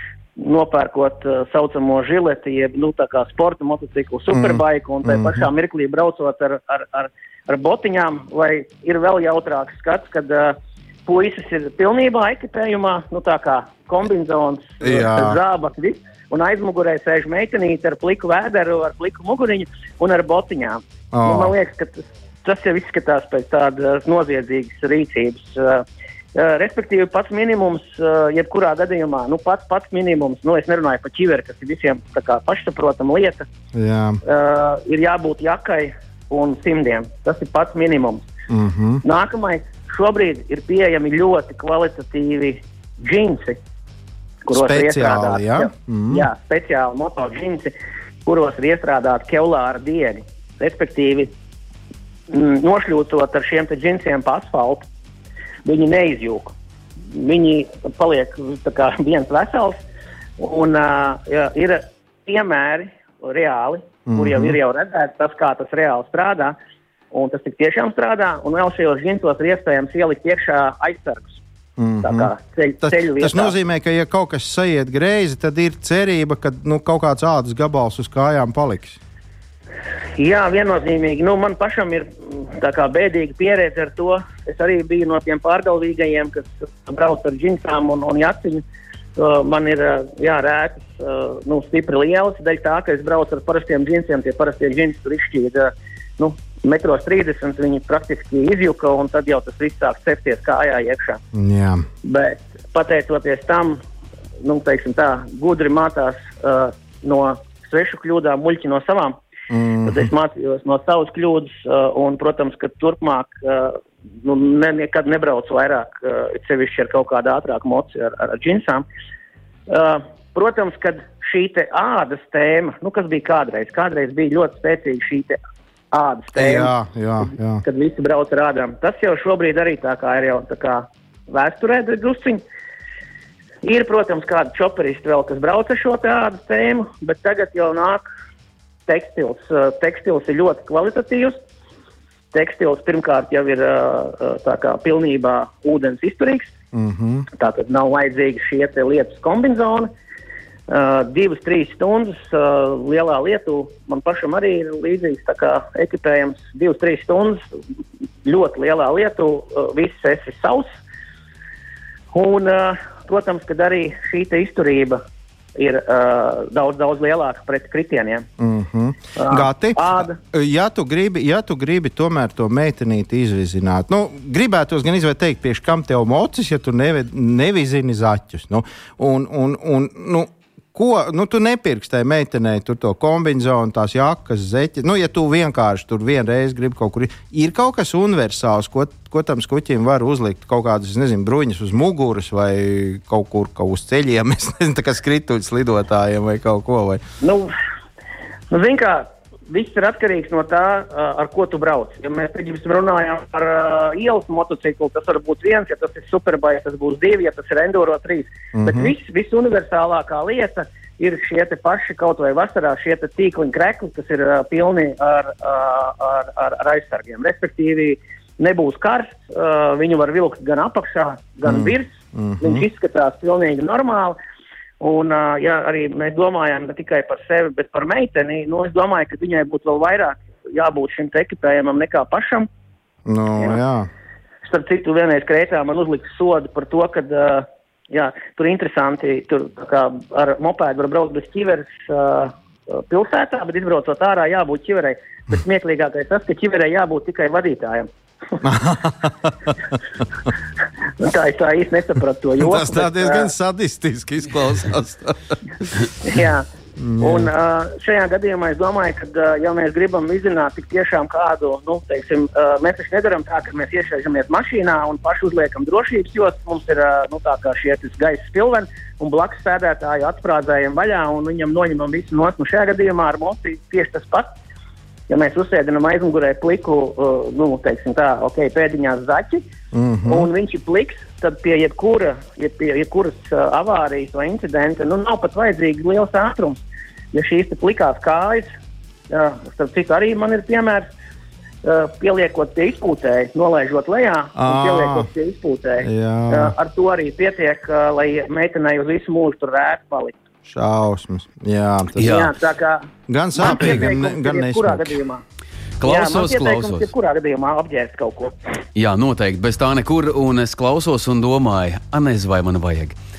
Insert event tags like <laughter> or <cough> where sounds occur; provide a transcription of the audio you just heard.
nopērkot tā uh, saucamo žileti, jeb nu, sporta motociklu, superbaiku un tajā mm. pašā mirklī braucot ar, ar, ar, ar botiņām, lai ir vēl jautrāks skats, kad uh, puisis ir pilnībā ekipējumā, nu tā kā kombinācijas, zābakļi. Un aizmugurē sēž meitenīte ar pliku vēderu, ar pliku muguriņu un ar botiņām. Oh. Nu, man liekas, ka tas, tas jau izskatās pēc tādas noziedzīgas rīcības. Uh, respektīvi, pats minimums, uh, jebkurā gadījumā, nu, pats, pats minimums, nu, es nerunāju par ķiveri, kas ir visiem pašsaprotama lieta, Jā. uh, ir jābūt jakai un simtiem. Tas ir pats minimums. Mm -hmm. Nākamais, šobrīd ir pieejami ļoti kvalitatīvi džinsi, kuros speciāli, ir iestrādāti ja? mm jā, speciāli moto džinsi, kuros ir iestrādāti kevlāra diegi. Respektīvi, mm, nošļūcot ar šiem džinsiem pa asfaltu viņi neizjūg. Viņi paliek kā, viens vesels, un uh, jā, ir piemēri reāli, mm -hmm. kur jau ir jau redzēts tas, kā tas reāli strādā. Un tas tiešām strādā, un vēl šajos džinsos ir iespējams ielikt iekšā aizsargus. Mm -hmm. ceļ, tas, tas nozīmē, ka, ja kaut kas sajiet greizi, tad ir cerība, ka nu, kaut kāds ādas gabals uz kājām paliks. Jā, viennozīmīgi. Nu, man pašam ir kā, bēdīga pieredze ar to. Es arī biju no tiem pārgalvīgajiem, kas brauc ar džinsām un, un jaciņu. Uh, man ir jā, rētas, uh, nu, stipri lielas, dēļ tā, ka es braucu ar parastiem džinsiem. Tie parastie džinsi tur izšķīda nu, metros 30, viņi praktiski izjuka, un tad jau tas viss sāk cepties kājā iekšā. Jā. Bet pateicoties tam, nu, tā, gudri mācās uh, no svešu kļūdām, muļķi no savām. Mm -hmm. Tad es mācījos no savas kļūdas, uh, un, protams, ka turpmāk uh, nu, ne, nekad nebraucu vairāk, uh, sevišķi ar kaut kādu ātrāku moci, ar, ar, ar džinsām. Protams, ka šī ādas tēma, nu, kas bija kādreiz, kādreiz bija ļoti spēcīga šī ādas tēma. Jā, jā, jā. Kad, kad visi brauc ar ādām. Tas jau šobrīd arī tā kā ir jau tā kā vēsturē drusciņi. Ir, protams, kādi čoperisti vēl, kas brauc ar šo tādu tēmu, bet tagad jau nāk. Uh, tekstils ir ļoti kvalitatīvs. Tekstils pirmkārt jau ir kā pilnībā ūdens izturīgs. Mm -hmm. Tā tad nav vajadzīga šie lietas kombinācija. Uh, divas, trīs stundas uh, lielā lietā. Man pašam arī ir līdzīgs ekipējums. Divas, trīs stundas ļoti lielā lietā. Uh, viss esi savs. Un, uh, protams, ka arī šī izturība ir uh, daudz, daudz lielāka pret kritieniem. Mm -hmm. uh, Gati, āda. ja tu gribi, ja tu gribi tomēr to meitenīti izvizināt, nu, gribētos gan izvēlēt, teikt, priekš kam tev mocis, ja tu nevi, nevizini zaķus. Nu, un, un, un, nu, Ko nu, tu nepirksi tai meitenei, tur to kombināciju, tās jakas, zeķi. Nu, ja tu vienkārši tur vienreiz gribi kaut kur, ir kaut kas universāls, ko, ko tam skuķim var uzlikt. Kaut kādas, nezinu, bruņas uz muguras vai kaut kur kaut uz ceļiem, <laughs> nezinu, kā skrituļs lidotājiem vai kaut ko. Vai. Nu, nu, zin kā, Viss ir atkarīgs no tā, ar ko tu brauc. Ja mēs piemēram runājam par uh, ielas motociklu, tas var būt viens, ja tas ir superbike, tas būs divi, ja tas ir enduro trīs. Mm -hmm. Bet viss, viss universālākā lieta ir šie paši kaut vai vasarā šie tīkliņa krekli, kas ir uh, pilni ar, uh, ar, ar, ar aizsargiem. Respektīvi, nebūs karsts, uh, viņu var vilkt gan apakšā, gan mm. virs. Mm -hmm. Viņš izskatās pilnīgi normāli. Un, ja arī mēs domājam ne tikai par sevi, bet par meiteni, nu, es domāju, ka viņai būtu vēl vairāk jābūt šim ekipējumam nekā pašam. No, jā. jā. Starp citu, vienreiz Krētā man uzlika sodu par to, ka uh, jā, tur interesanti, tur ar mopēdu var braukt bez ķiveres uh, pilsētā, bet izbraucot ārā jābūt ķiverei. Bet smieklīgākais tas, ka ķiverei jābūt tikai vadītājam. Nu, tā es tā īsti nesapratu to joku. Tas tā diezgan uh, sadistiski izklausās. jā. <laughs> Jā. Un, uh, šajā gadījumā es domāju, ka, uh, ja mēs gribam izzināt tik tiešām kādu, nu, teiksim, uh, mēs taču nedaram tā, ka mēs iešaužamies mašīnā un paši uzliekam drošības jostas. Mums ir uh, nu, tā kā šie gaisa spilveni un blakus sēdētāju atsprādzējam vaļā un viņam noņemam visu no. Nu, šajā gadījumā ar mums ir tieši tas pats. Ja mēs uzsēdinām aizmugurē pliku, uh, nu, teiksim tā, ok, pēdiņās zaķi, mm -hmm. un viņš ir pliks, tad pie jebkura, ja pie jebkuras uh, avārijas vai incidenta nu, nav pat vajadzīgs liels ātrums. Ja šīs plikās kājas, uh, starp citu, arī man ir piemērs, uh, pieliekot pie izpūtēja, nolaižot lejā, un pieliekot pie izpūtēja. Uh, ar to arī pietiek, uh, lai meitenei uz visu mūžu tur rēt palikt. Šausmas. Jā, tas jā. Jā, tā kā gan sāpīgi, gan, gan nesmagi. Klausos, Jā, klausos. Kurā gadījumā apģērbt kaut ko? Jā, noteikti. Bez tā nekur. Un es klausos un domāju, Anēs, vai man vajag?